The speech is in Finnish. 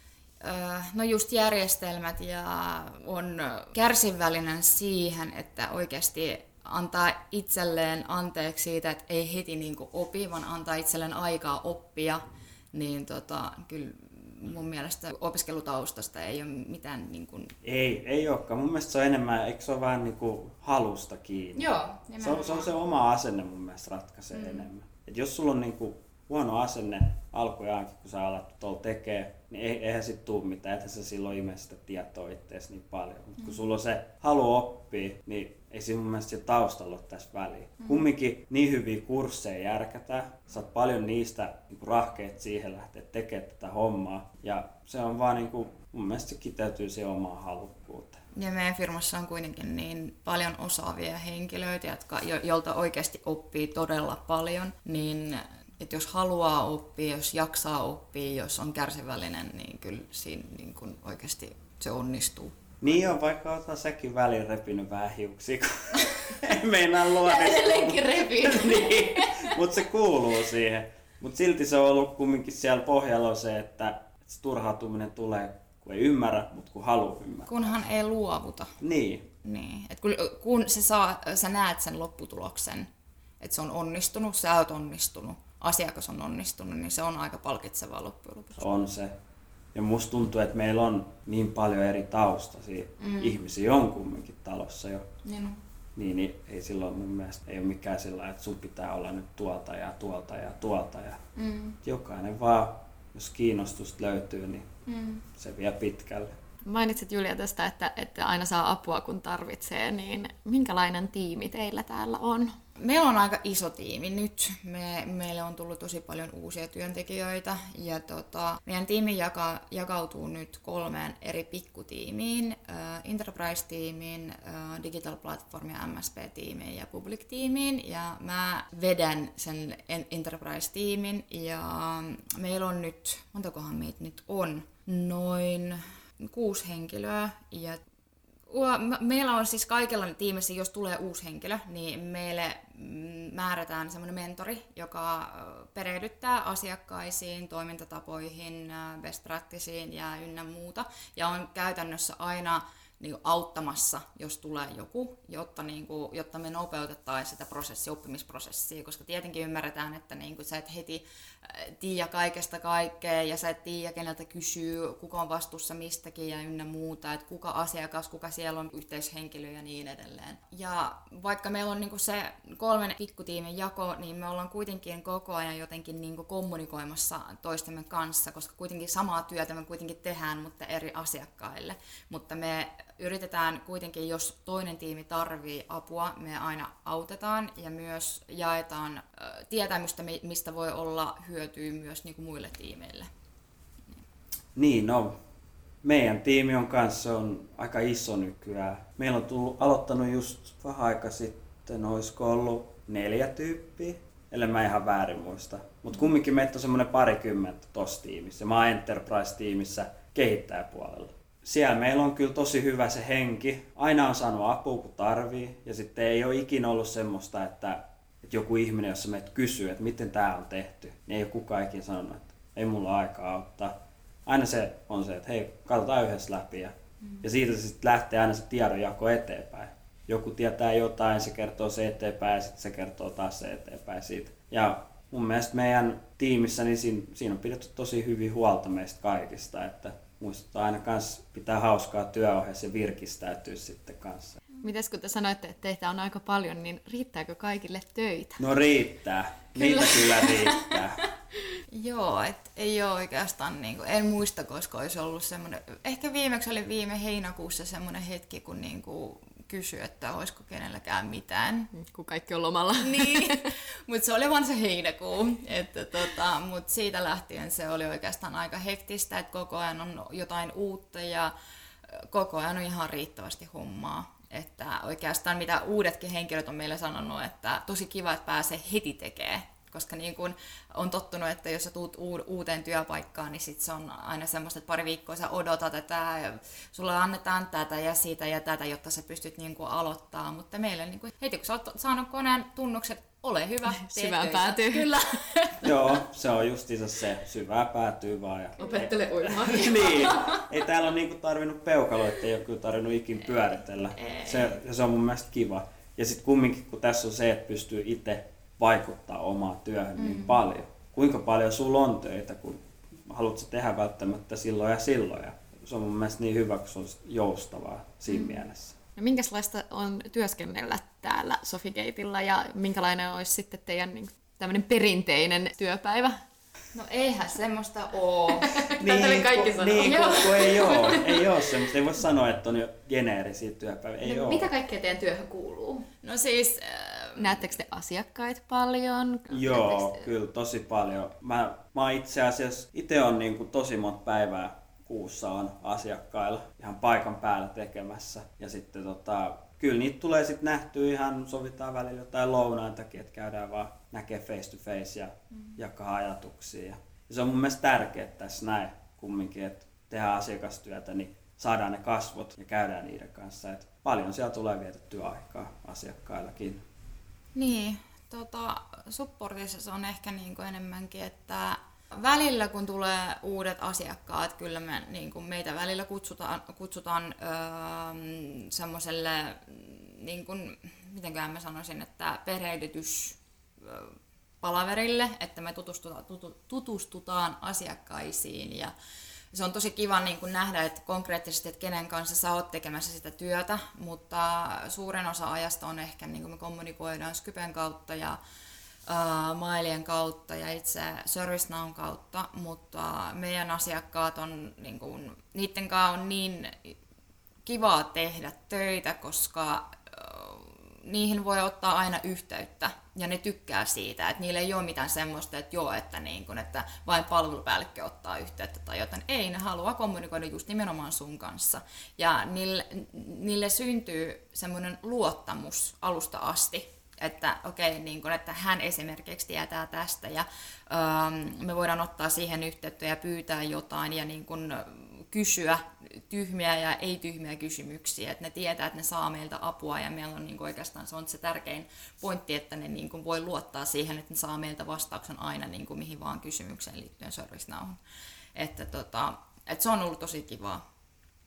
no just järjestelmät ja on kärsivällinen siihen, että oikeasti antaa itselleen anteeksi siitä, että ei heti niin opi, vaan antaa itselleen aikaa oppia, niin tota, kyllä mun mielestä opiskelutaustasta ei ole mitään... Niin kuin... Ei, ei olekaan. Mun mielestä se on enemmän, eikö se ole vähän niin kuin halusta kiinni? Joo, se on, se on se oma asenne mun mielestä ratkaisee mm. enemmän. Et jos sulla on niin kuin huono asenne alkujaankin, kun sä alat tuolla tekee, niin eihän sit tuu mitään, että sä silloin ime sitä tietoa niin paljon. Mutta kun mm. sulla on se halu oppia, niin ei siinä mun mielestä taustalla ole tässä väliä. Mm. Kumminkin niin hyviä kursseja järkätään, saat paljon niistä niin rahkeet siihen lähteä tekemään tätä hommaa. Ja se on vaan niin kuin, mun mielestä se kiteytyy siihen omaan halukkuuteen. Ja meidän firmassa on kuitenkin niin paljon osaavia henkilöitä, jotka, jo, jolta oikeasti oppii todella paljon, niin että jos haluaa oppia, jos jaksaa oppia, jos on kärsivällinen, niin kyllä siinä niin kun oikeasti se onnistuu. Niin on, vaikka otan säkin väliin repinyt vähän hiuksia, kun ei meinaa luoda. Edelleenkin repinyt. niin, mutta se kuuluu siihen. Mutta silti se on ollut kumminkin siellä pohjalla se, että se turhautuminen tulee, kun ei ymmärrä, mutta kun haluaa ymmärtää. Kunhan ei luovuta. Niin. Niin. Et kun, kun se saa, sä näet sen lopputuloksen, että se on onnistunut, sä oot onnistunut, asiakas on onnistunut, niin se on aika palkitsevaa loppujen lopuksi. On se. Ja musta tuntuu, että meillä on niin paljon eri taustaisia mm. ihmisiä on kumminkin talossa jo. Niin. Niin, niin ei silloin mun mielestä ei ole mikään sillä että sun pitää olla nyt tuolta ja tuolta ja tuolta. Ja mm. Jokainen vaan, jos kiinnostusta löytyy, niin mm. se vie pitkälle. Mainitsit Julia tästä, että, että aina saa apua kun tarvitsee, niin minkälainen tiimi teillä täällä on? Meillä on aika iso tiimi nyt. Me, meille on tullut tosi paljon uusia työntekijöitä ja tota, meidän tiimi jaka, jakautuu nyt kolmeen eri pikkutiimiin. Äh, Enterprise-tiimiin, äh, Digital Platform ja MSP-tiimiin ja Public-tiimiin. Ja mä vedän sen Enterprise-tiimin ja meillä on nyt, montakohan meitä nyt on, noin kuusi henkilöä ja Meillä on siis kaikilla tiimissä, jos tulee uusi henkilö, niin meille mm, määrätään semmoinen mentori, joka perehdyttää asiakkaisiin, toimintatapoihin, best practiceen ja ynnä muuta. Ja on käytännössä aina niin auttamassa, jos tulee joku, jotta, niin kuin, jotta me nopeutettaisiin sitä prosessia, oppimisprosessia, koska tietenkin ymmärretään, että niin kuin, sä et heti äh, tiedä kaikesta kaikkea ja sä et tiedä, keneltä kysyy, kuka on vastuussa mistäkin ja ynnä muuta, että kuka asiakas, kuka siellä on yhteishenkilö ja niin edelleen. Ja vaikka meillä on niin kuin se kolmen pikkutiimin jako, niin me ollaan kuitenkin koko ajan jotenkin niin kuin kommunikoimassa toistemme kanssa, koska kuitenkin samaa työtä me kuitenkin tehdään, mutta eri asiakkaille. Mutta me yritetään kuitenkin, jos toinen tiimi tarvii apua, me aina autetaan ja myös jaetaan tietämystä, mistä voi olla hyötyä myös niin kuin muille tiimeille. Niin, no meidän tiimi on kanssa on aika iso nykyään. Meillä on tullut, aloittanut just vähän aika sitten, olisiko ollut neljä tyyppiä, ellei mä ihan väärin muista. Mutta kumminkin meitä on semmoinen parikymmentä tossa tiimissä. Mä oon Enterprise-tiimissä kehittäjäpuolella. Siellä meillä on kyllä tosi hyvä se henki. Aina on saanut apua kun tarvii. Ja sitten ei ole ikinä ollut semmoista, että, että joku ihminen, jossa meitä kysyy, että miten tämä on tehty, niin ei ole kukaan ikinä sanonut, että ei mulla aikaa auttaa. Aina se on se, että hei, katsotaan yhdessä läpi. Ja, mm. ja siitä se sitten lähtee aina se tiedonjako eteenpäin. Joku tietää jotain, se kertoo se eteenpäin ja sitten se kertoo taas se eteenpäin siitä. Ja mun mielestä meidän tiimissä niin siinä, siinä on pidetty tosi hyvin huolta meistä kaikista, että muistuttaa aina kans pitää hauskaa työohjeessa ja virkistäytyä sitten kanssa. Mites kun te sanoitte, että teitä on aika paljon, niin riittääkö kaikille töitä? No riittää. Kyllä. Niitä kyllä riittää. Joo, et ei ole oikeastaan, niin kuin, en muista, koska olisi ollut semmoinen, ehkä viimeksi oli viime heinäkuussa semmoinen hetki, kun niin kysyi, että olisiko kenelläkään mitään. Kun kaikki on lomalla. niin, mutta se oli vaan se heinäkuu. Että tota, mutta siitä lähtien se oli oikeastaan aika hektistä, että koko ajan on jotain uutta ja koko ajan on ihan riittävästi hommaa. Että oikeastaan mitä uudetkin henkilöt on meille sanonut, että tosi kiva, että pääsee heti tekemään koska niin kun on tottunut, että jos sä tuut uuteen työpaikkaan, niin sit se on aina semmoista, että pari viikkoa sä odotat, että sulle annetaan tätä ja siitä ja tätä, jotta sä pystyt niin kuin aloittaa. Mutta meille niin kuin, heti kun sä oot saanut koneen tunnukset, ole hyvä, Syvään päätyy. Kyllä. Joo, se on justiinsa se, syvää päätyy vaan. Ja... Opettele uimaan. niin, ei täällä ole niinku tarvinnut peukaloita, ei ole kyllä tarvinnut ikin pyöritellä. Se, se on mun mielestä kiva. Ja sitten kumminkin, kun tässä on se, että pystyy itse vaikuttaa omaan työhön niin mm. niin paljon. Kuinka paljon sulla on töitä, kun haluat tehdä välttämättä silloin ja silloin. Ja se on mun mielestä niin hyvä, kun se on joustavaa siinä mm. mielessä. No minkälaista on työskennellä täällä Sofigateilla ja minkälainen olisi sitten teidän niin, tämmöinen perinteinen työpäivä? No eihän semmoista oo. niin, kaikki ku, niin, kun, kun ei oo. Ei oo semmoista. Ei voi sanoa, että on jo geneerisiä työpäiviä. Ei no, mitä kaikkea teidän työhön kuuluu? No siis... Näettekö te asiakkaita paljon? Joo, te... kyllä tosi paljon. Mä, mä itse asiassa itse on niin kuin tosi monta päivää kuussa on asiakkailla ihan paikan päällä tekemässä. Ja sitten tota, kyllä niitä tulee sitten nähtyä ihan, sovitaan välillä jotain lounaitakin, että käydään vaan näkee face to face ja mm. jakaa ajatuksia. Ja se on mun mielestä tärkeää tässä näin kumminkin, että tehdään asiakastyötä, niin saadaan ne kasvot ja käydään niiden kanssa. Et paljon siellä tulee vietettyä aikaa asiakkaillakin. Niin, tota, supportissa se on ehkä niin enemmänkin, että välillä kun tulee uudet asiakkaat, kyllä me, niin meitä välillä kutsutaan, kutsutaan öö, semmoiselle, niin kuin, mitenkään mä sanoisin, että perehdytys palaverille, että me tutustutaan, tutustutaan asiakkaisiin ja se on tosi kiva niin kuin nähdä että konkreettisesti, että kenen kanssa sä oot tekemässä sitä työtä, mutta suurin osa ajasta on ehkä, niin kuin me kommunikoidaan Skypen kautta ja uh, mailien kautta ja itse ServiceNown kautta, mutta meidän asiakkaat on, niin kuin, niiden kanssa on niin kivaa tehdä töitä, koska niihin voi ottaa aina yhteyttä ja ne tykkää siitä, että niillä ei ole mitään semmoista, että joo, että, niin kun, että vain palvelupäällikkö ottaa yhteyttä tai jotain. Ei, ne haluaa kommunikoida just nimenomaan sun kanssa. Ja niille, niille syntyy semmoinen luottamus alusta asti, että okei, okay, niin kun, että hän esimerkiksi tietää tästä ja ähm, me voidaan ottaa siihen yhteyttä ja pyytää jotain ja niin kun, kysyä tyhmiä ja ei-tyhmiä kysymyksiä, että ne tietää, että ne saa meiltä apua ja meillä on niin kuin oikeastaan se on se tärkein pointti, että ne niin kuin voi luottaa siihen, että ne saa meiltä vastauksen aina niin kuin mihin vaan kysymykseen liittyen ServiceNowhun. Että, tota, että se on ollut tosi kivaa